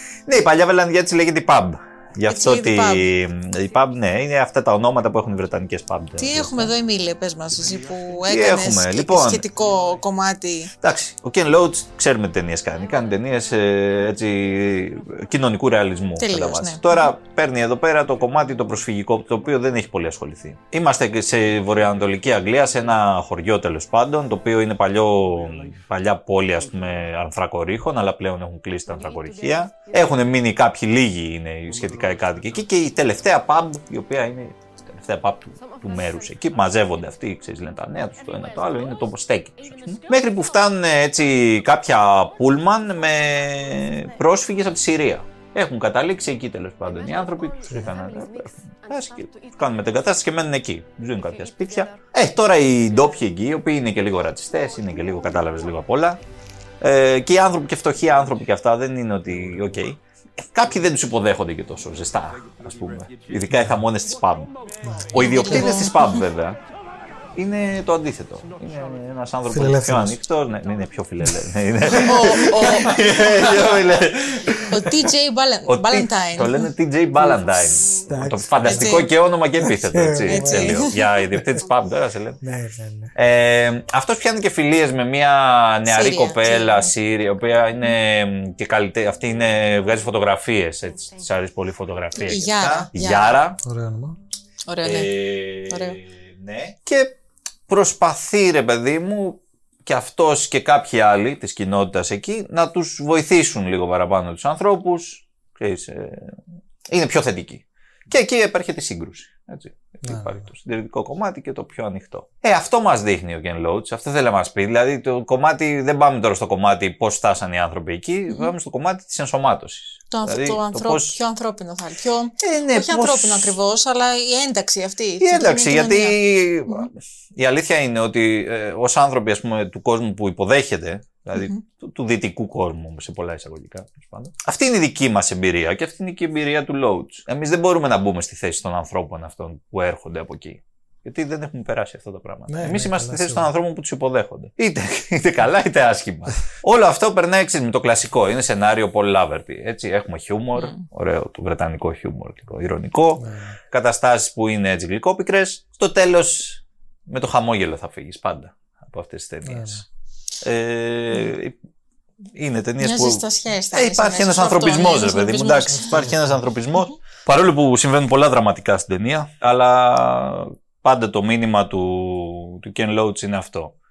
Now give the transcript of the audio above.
Ναι, η παλιά Βελανδιά έτσι λέγεται η pub. Γι' αυτό ότι λέγεται η pub, ναι, είναι αυτά τα ονόματα που έχουν οι Βρετανικές pub. Τι έχουμε εδώ, Εμίλια, πες μας, εσύ που Τι έκανες έχουμε, και λοιπόν. σχετικό κομμάτι. Εντάξει, ο Ken Loach ξέρουμε τι ταινίες κάνει. Κάνει ταινίες έτσι, κοινωνικού ρεαλισμού. Τελείως, κατά βάση. ναι. Τώρα παίρνει εδώ πέρα το κομμάτι το προσφυγικό, το οποίο δεν έχει πολύ ασχοληθεί. Είμαστε και σε βορειοανατολική Αγγλία, σε ένα χωριό τέλος πάντων, το οποίο είναι παλιό, παλιά πόλη ας πούμε ανθρακορίχων, αλλά πλέον έχουν κλείσει τα ανθρακοριχεία. Έχουν μείνει κάποιοι λίγοι είναι οι σχετικά οι κάτοικοι εκεί και η τελευταία pub, η οποία είναι η τελευταία pub του, του μέρους εκεί, που μαζεύονται αυτοί, ξέρεις, λένε τα νέα τους το ένα το άλλο, είναι το στέκι τους, ας πούμε. Μέχρι που φτάνουν ε, έτσι κάποια πούλμαν με πρόσφυγες από τη Συρία. Έχουν καταλήξει εκεί τέλος πάντων οι άνθρωποι, τους είχαν φτάσει και τους κάνουν μετεγκατάσταση και μένουν εκεί. Ζουν κάποια σπίτια. Ε, τώρα οι ντόπιοι εκεί, οι οποίοι είναι και λίγο ρατσιστές, είναι και λίγο κατάλαβες λίγο απ' όλα. Ε, και οι άνθρωποι και φτωχοί άνθρωποι και αυτά δεν είναι ότι. Οκ. Ε, Κάποιοι δεν τους υποδέχονται και τόσο ζεστά, ας πούμε. Ειδικά οι θαμώνες της pub. Ο ιδιοκτήτης της pub, βέβαια, είναι το αντίθετο. Είναι ένας άνθρωπος πιο Φιλελεύθερος. ανοιχτό. Ναι, είναι πιο φιλελεύθερο. Είναι- Ο, ο, πιο φιλε- ο TJ Ο Τι- Ballantyne. Το λένε TJ Ballantyne. Εντάξει. Το φανταστικό Έτσι. και όνομα και επίθετο. Έτσι, Έτσι. τέλειο. Για ιδιοκτήτη pub, τώρα σε λένε. Ναι, ναι, ναι. Ε, αυτός πιάνει και φιλίες με μια νεαρή Σύρια, κοπέλα Σύρια. Σύρια, η οποία είναι μ, και καλυτε... Αυτή είναι, βγάζει φωτογραφίες. Της αρέσει πολύ η φωτογραφία. Η και Γιάρα, αυτά. Η Γιάρα. Γιάρα. Ωραίο όνομα. Ωραίο, ναι. Ε, Ωραίο. ναι. Και προσπαθεί, ρε παιδί μου, και αυτός και κάποιοι άλλοι της κοινότητας εκεί να τους βοηθήσουν λίγο παραπάνω τους ανθρώπους. Ξέρεις, ε, είναι πιο θετικοί. Και εκεί επέρχεται η σύγκρουση. Έτσι. Γιατί Ναι. υπάρχει το συντηρητικό κομμάτι και το πιο ανοιχτό. Ε, αυτό μας δείχνει ο Ken Loach. Αυτό θέλει να μας πει. Δηλαδή, το κομμάτι, δεν πάμε τώρα στο κομμάτι πώς φτάσαν οι άνθρωποι εκεί, πάμε στο κομμάτι της ενσωμάτωσης. Το, ανθ- Δηλαδή, το το ανθρω- πώς- πιο ανθρώπινο θα είναι. Πιο... Ε, ναι, όχι πώς- ανθρώπινο ακριβώς, αλλά η ένταξη αυτή. Η ένταξη, γιατί η αλήθεια είναι ότι ε, ως άνθρωποι ας πούμε, του κόσμου που υποδέχεται, δηλαδή του, του δυτικού κόσμου σε πολλά εισαγωγικά, τέλος πάντων, αυτή είναι η δική μας εμπειρία και αυτή είναι και η εμπειρία του Loach. Εμείς δεν μπορούμε να μπούμε στη θέση των ανθρώπων αυτών που έρχονται από εκεί. Γιατί δεν έχουμε περάσει αυτά τα πράγματα. Ναι, Εμείς ναι, είμαστε στη καλά, θέση των σίγουρα. ανθρώπων που τους υποδέχονται. Είτε, είτε καλά είτε άσχημα. Όλο αυτό περνάει εξής, με το κλασικό. Είναι σενάριο Paul Laverty. Έτσι, έχουμε χιούμορ, ωραίο το βρετανικό χιούμορ, λίγο ηρωνικό. Ναι. Καταστάσεις που είναι έτσι γλυκόπικρες. Στο τέλος, με το χαμόγελο θα φύγεις πάντα από αυτές τις ταινίες. Ε, είναι ταινίες Μια που. ζεστασιά Ε, αισθάνεσαι υπάρχει μέσα ένας σε αυτό, ναι, ανθρωπισμός, ένας ρε παιδί μου. ανθρωπισμός. Εντάξει, υπάρχει ένας ανθρωπισμός. Παρόλο που συμβαίνουν πολλά δραματικά στην ταινία, αλλά πάντα το μήνυμα του, του Ken Loach είναι αυτό.